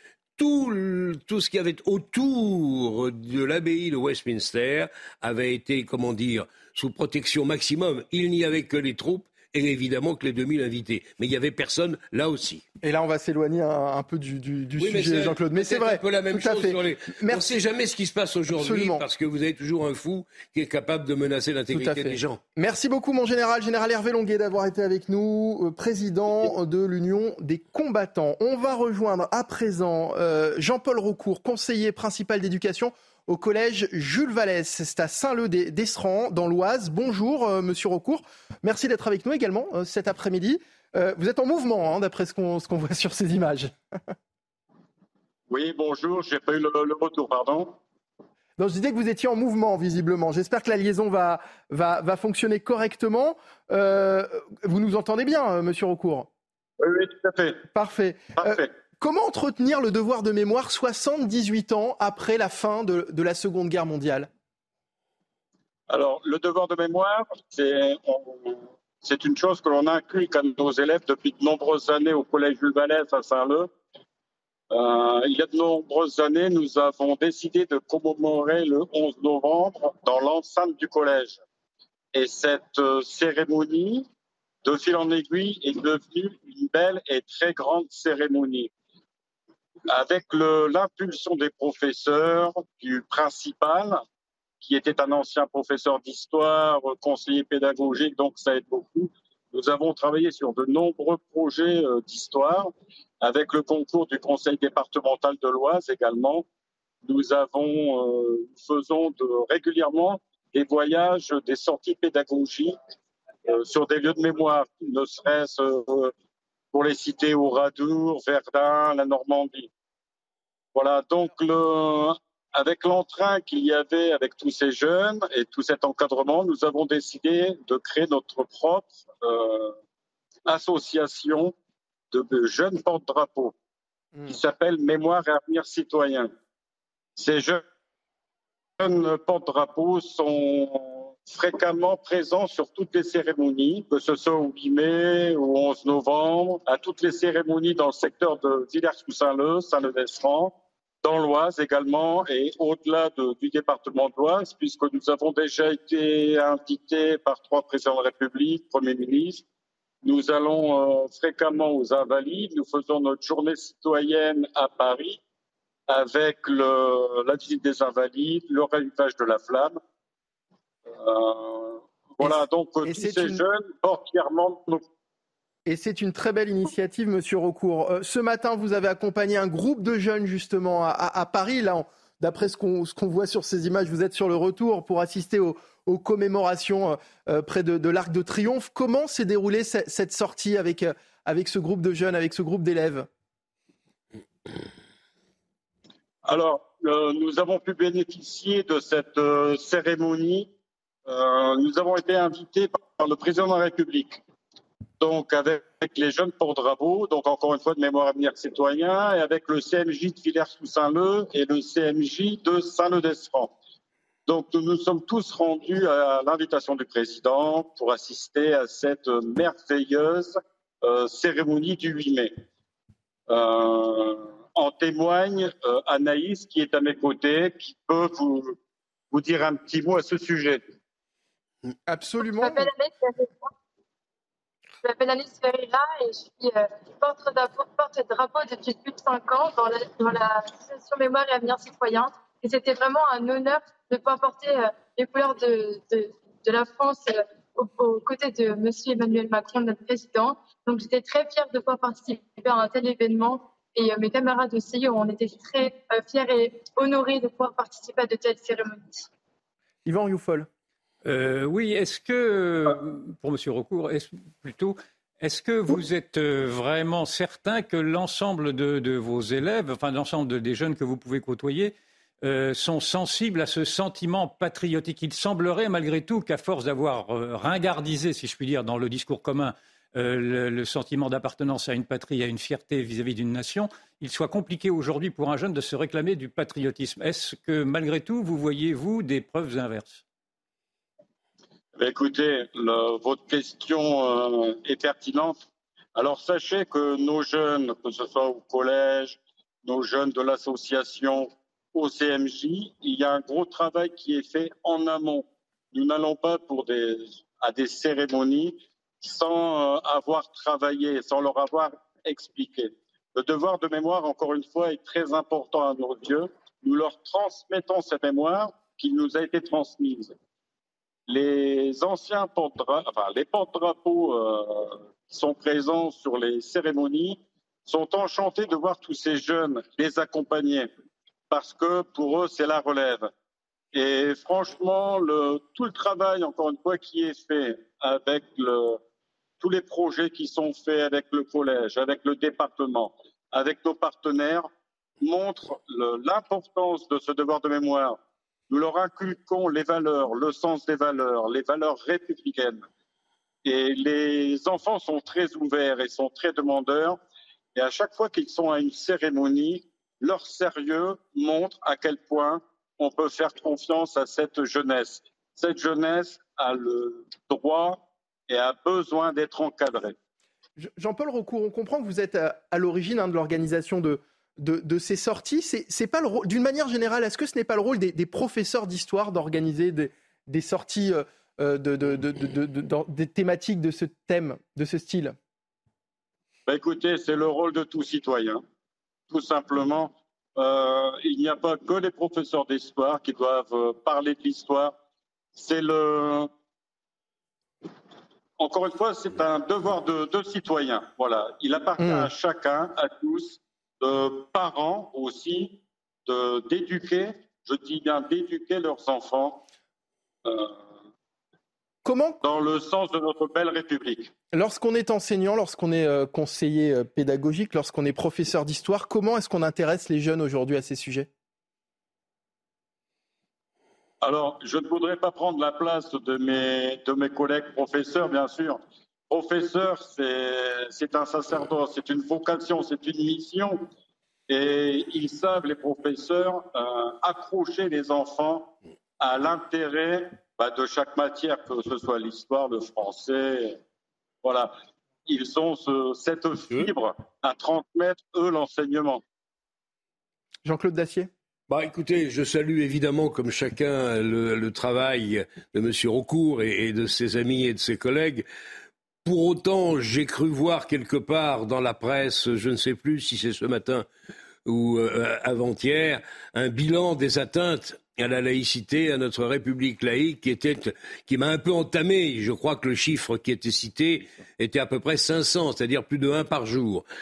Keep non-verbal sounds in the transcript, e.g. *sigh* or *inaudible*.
Tout, tout ce qu'il y avait autour de l'abbaye de Westminster avait été, comment dire, sous protection maximum. Il n'y avait que les troupes et évidemment que les 2000 invités. Mais il n'y avait personne là aussi. Et là, on va s'éloigner un, peu du, sujet, Jean-Claude. Mais c'est vrai. un peu la même chose sur les. On ne sait jamais ce qui se passe aujourd'hui parce que vous avez toujours un fou qui est capable de menacer l'intégrité des gens. Merci beaucoup, mon général, général Hervé Longuet, d'avoir été avec nous, euh, président de l'Union des combattants. On va rejoindre à présent euh, Jean-Paul Raucourt, conseiller principal d'éducation au collège Jules Vallès. C'est à Saint-Leu-d'Estran, dans l'Oise. Bonjour, euh, monsieur Recourt. Merci d'être avec nous également euh, cet après-midi. Euh, vous êtes en mouvement, hein, d'après ce qu'on voit *laughs* sur ces images. oui, bonjour. J'ai pas eu le, retour, pardon. je disais que vous étiez en mouvement, visiblement. J'espère que la liaison va, va, va fonctionner correctement. vous nous entendez bien, monsieur Recourt oui, oui, tout à fait. Parfait. Parfait. Comment entretenir le devoir de mémoire 78 ans après la fin de, la Seconde Guerre mondiale? Alors, le devoir de mémoire, c'est une chose que l'on inculque à nos élèves depuis de nombreuses années au Collège Jules Vallès à Saint-Leu. Euh, il y a de nombreuses années, nous avons décidé de commémorer le 11 novembre dans l'enceinte du collège. Et cette euh, cérémonie, de fil en aiguille, est devenue une belle et très grande cérémonie avec l'impulsion des professeurs, du principal, qui était un ancien professeur d'histoire, conseiller pédagogique, donc ça aide beaucoup. Nous avons travaillé sur de nombreux projets euh, d'histoire, avec le concours du conseil départemental de l'Oise également. Nous avons, euh, faisons de, régulièrement des voyages, des sorties pédagogiques euh, sur des lieux de mémoire, ne serait-ce pour les citer Oradour, Verdun, la Normandie. Voilà, donc le, avec l'entrain qu'il y avait avec tous ces jeunes et tout cet encadrement, nous avons décidé de créer notre propre euh, association de, jeunes porte-drapeaux hmm. qui s'appelle Mémoire et Avenir Citoyen. Ces jeunes porte-drapeaux sont fréquemment présent sur toutes les cérémonies, que ce soit au 8 mai ou 11 novembre, à toutes les cérémonies dans le secteur de Villers-sous-Saint-Leu, Saint-Leu-d'Estran, dans l'Oise également et au-delà du département de l'Oise, puisque nous avons déjà été invités par trois présidents de la République, Premier ministre. Nous allons euh, fréquemment aux Invalides. Nous faisons notre journée citoyenne à Paris avec le, la visite des Invalides, le ravivage de la flamme. Euh, voilà, donc euh, tous ces jeunes portent fièrement nos et c'est une très belle initiative, Monsieur Recourt. Euh, ce matin, vous avez accompagné un groupe de jeunes justement à, Paris. Là, d'après ce qu'on voit sur ces images, vous êtes sur le retour pour assister aux, commémorations près de, l'Arc de Triomphe. Comment s'est déroulée cette, sortie avec, avec ce groupe de jeunes, avec ce groupe d'élèves? Alors, nous avons pu bénéficier de cette cérémonie euh, nous avons été invités par le président de la République, donc avec les jeunes porte-drapeaux, donc encore une fois de mémoire avenir citoyen, et avec le CMJ de Villers-sous-Saint-Leu et le CMJ de Saint-Leu-d'Estran. Donc nous nous sommes tous rendus à l'invitation du président pour assister à cette merveilleuse euh, cérémonie du 8 mai. Euh, en témoigne Anaïs qui est à mes côtés, qui peut vous, vous dire un petit mot à ce sujet. Absolument. Je m'appelle Alice Ferreira et je suis euh, porte-drapeau depuis plus de 5 ans dans l'association Mémoire et Avenir Citoyen. Et c'était vraiment un honneur de pouvoir porter euh, les couleurs de, de, la France euh, aux, côtés de M. Emmanuel Macron, notre président. Donc j'étais très fière de pouvoir participer à un tel événement. Et mes camarades aussi, on était très fiers et honorés de pouvoir participer à de telles cérémonies. Yvan Youfol. Euh, oui, est-ce que, pour M. Recourt, est-ce plutôt, Est-ce que vous êtes euh, vraiment certain que l'ensemble de, vos élèves, enfin l'ensemble des jeunes que vous pouvez côtoyer, euh, sont sensibles à ce sentiment patriotique? Il semblerait malgré tout qu'à force d'avoir ringardisé, si je puis dire, dans le discours commun, le, sentiment d'appartenance à une patrie, à une fierté vis-à-vis d'une nation, il soit compliqué aujourd'hui pour un jeune de se réclamer du patriotisme. Est-ce que malgré tout, vous voyez, vous, des preuves inverses? Eh Écoutez, votre question euh, est pertinente. Alors sachez que nos jeunes, que ce soit au collège, nos jeunes de l'association, au CMJ, il y a un gros travail qui est fait en amont. Nous n'allons pas pour des, à des cérémonies sans euh, avoir travaillé, sans leur avoir expliqué. Le devoir de mémoire, encore une fois, est très important à nos yeux. Nous leur transmettons cette mémoire qui nous a été transmise les anciens porte-drapeaux, enfin, les porte-drapeaux euh, sont présents sur les cérémonies sont enchantés de voir tous ces jeunes les accompagner parce que pour eux, c'est la relève. Et franchement, le, tout le travail, encore une fois, qui est fait avec le, tous les projets qui sont faits avec le collège, avec le département, avec nos partenaires, montre l'importance de ce devoir de mémoire nous leur inculquons les valeurs, le sens des valeurs, les valeurs républicaines. Et les enfants sont très ouverts et sont très demandeurs. Et à chaque fois qu'ils sont à une cérémonie, leur sérieux montre à quel point on peut faire confiance à cette jeunesse. Cette jeunesse a le droit et a besoin d'être encadrée. Jean-Paul Recourt, on comprend que vous êtes à, l'origine hein, de l'organisation de, de, ces sorties. C'est pas le d'une manière générale, est-ce que ce n'est pas le rôle des, professeurs d'histoire d'organiser des, sorties euh, euh, de, des thématiques de ce thème, de ce style? Bah, Écoutez, c'est le rôle de tout citoyen. Tout simplement, euh, il n'y a pas que les professeurs d'histoire qui doivent parler de l'histoire. C'est le. Encore une fois, c'est un devoir de, citoyen. Voilà, il appartient mmh. à chacun, à tous, de parents aussi d'éduquer, je dis bien d'éduquer leurs enfants euh, Comment dans le sens de notre belle République. Lorsqu'on est enseignant, lorsqu'on est euh, conseiller euh, pédagogique, lorsqu'on est professeur d'histoire, comment est-ce qu'on intéresse les jeunes aujourd'hui à ces sujets? Alors, je ne voudrais pas prendre la place de mes, de mes collègues professeurs, bien sûr, professeur, c'est un sacerdoce, c'est une vocation, c'est une mission. Et ils savent, les professeurs, euh, accrocher les enfants à l'intérêt bah, de chaque matière, que ce soit l'histoire, le français. Voilà. Ils ont cette fibre à transmettre, eux, l'enseignement. Jean-Claude Dacier bah, écoutez, je salue évidemment, comme chacun, le, travail de M. Raucourt et, de ses amis et de ses collègues. Pour autant, j'ai cru voir quelque part dans la presse, je ne sais plus si c'est ce matin ou euh, avant-hier, un bilan des atteintes à la laïcité, à notre République laïque, qui, était, qui m'a un peu entamé. Je crois que le chiffre qui était cité était à peu près 500, c'est-à-dire plus de un par jour.